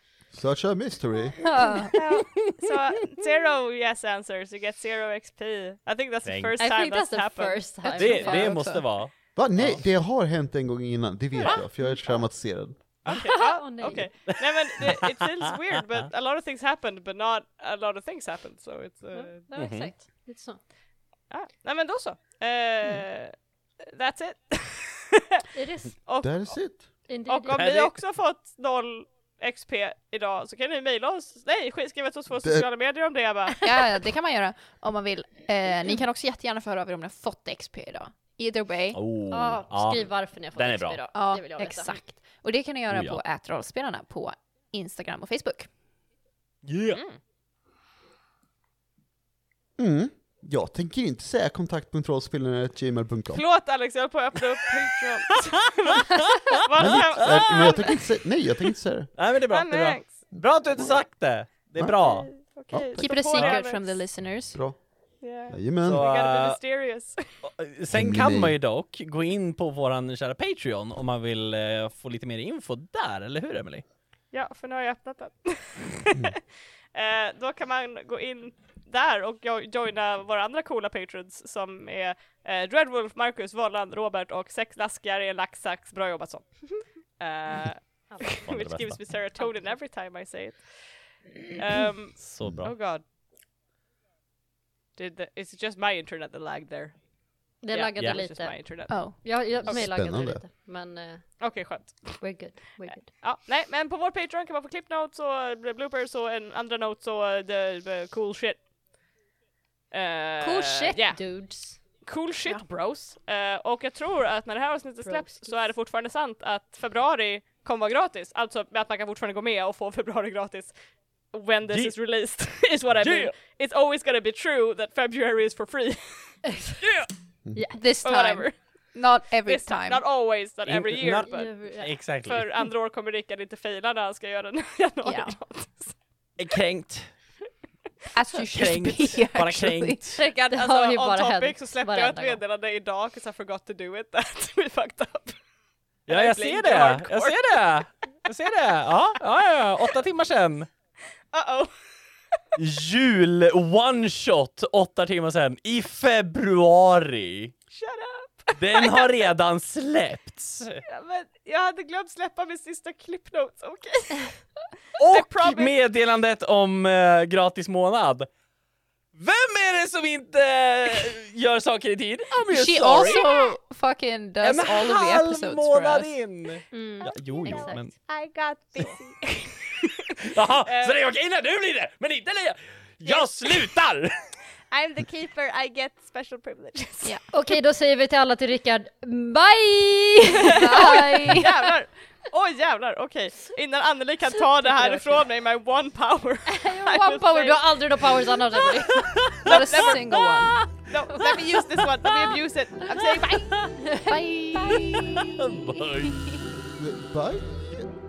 Such a mystery. Yeah. so zero yes answers, you get zero XP. I think that's Thank- the first I time think that's that's, the happened. first time. Det, fan det också. måste vara. Va? Nej, det har hänt en gång innan, det vet jag, för jag är traumatiserad. Okay. ah, Åh, nej. okay. Nej men det, it feels weird but a lot of things happened but not a lot of things happened so it's... Mm. Uh, Ja, Mm-hmm. exakt. Lite så. ah. Nej men då så. Eh, That's it. It is och, That's it. indeed. och om Nej, ni det- också har fått noll XP idag så kan ni mejla oss, nej sk- skriv till oss på våra Det- sociala medier om det Ebba. ja, det kan man göra om man vill. Eh, ni kan också jättegärna få höra av er om ni har fått XP idag. Either way. Oh, Ja, ja. skriv varför ni har fått Den är XP bra. idag. Ja, det vill jag veta. exakt. Och det kan ni göra Oh, ja. på ätrollspelarna på Instagram och Facebook. Yeah. Mm. Jag tänker inte säga kontakt.rollspelarna.gmail.com. Förlåt Alex, jag höll på att öppna upp Patreon. Vad Äh, men fan? jag tänker inte säga, nej jag tänker inte säga det. Nej men det är bra, det är bra. Alex. Bra att du inte sagt det! Det är bra. Okej, Keep it så a får det secret Alex. from the listeners. Bra. Yeah. Jajamän. Så- We gotta Uh, be mysterious. Sen Nej. kan man ju dock gå in på våran kära Patreon om man vill eh, få lite mer info där, eller hur Emily? Ja, för nu har jag öppnat den. eh, då kan man gå in där och jo- joina våra andra coola patrons som är eh, Dreadwolf, Marcus, Volland, Robert och sex laskar i en laxax. Bra jobbat så. Eh, det which bästa. gives me serotonin every time I say it. Mm. Um, Så bra. oh god. Did the, is it just my internet that lagged there? Det Yeah, laggade yeah. It's just my lite. internet. Oh. Jag, jag, mig laggade Spännande. lite. Men eh, Okej, skönt. we're good. Eh, We're good. Ja, nej, men på vår Patreon kan man få clip notes och eh, bloopers och en andra notes och eh, the, the cool shit. Eh, Cool shit yeah. dudes. Cool shit bros. Eh, och jag tror att när det här avsnittet släpps så är det fortfarande sant att februari kommer vara gratis. Alltså att man kan fortfarande gå med och få februari gratis. When this Ye- is released is what I mean. Yeah. It's always gonna be true that February is for free. This Or time. whatever. Not every This time. time. Not always, not In- every year. not- but Exactly. för andra år kommer Rickard inte fejla när han ska göra den januari Ja. gratis. Eh, Kränkt. As you should Kränkt. be Bara actually. kränkt. Rickard, Det alltså har ju on bara topic hänt så släppte jag ett varenda gång. meddelande idag, 'cause I forgot to do it, that we fucked up. Ja, jag ser det! Jag ser det! Jag ser det! Ja, ja, ja. Åtta timmar sedan. Uh-oh! Jul one shot åtta timmar sedan i februari. Shut up! Den har redan släppts. Ja, men jag hade glömt släppa min sista clipnotes, okej? Och promise. meddelandet om eh, gratis månad. Vem är det som inte eh, gör saker i tid? I'm just She sorry. also fucking does en all of the halv episodes for månad us. in! Mm. Ja, jo, jo, Exakt. men... I got busy. Jaha, så det är okej när du blir det, men inte när jag... Jag slutar! I'm the keeper, I get special privileges. Ja. Okej, då säger vi till alla till Rickard, bye! Bye! jävlar! Oj jävlar, okej. Innan Anneli kan ta det här ifrån mig, my one power. I One will power, say- du har aldrig någon powers annars Emily. Not a single one. No, let me use this one, let me abuse it. I'm saying bye! Bye! Bye.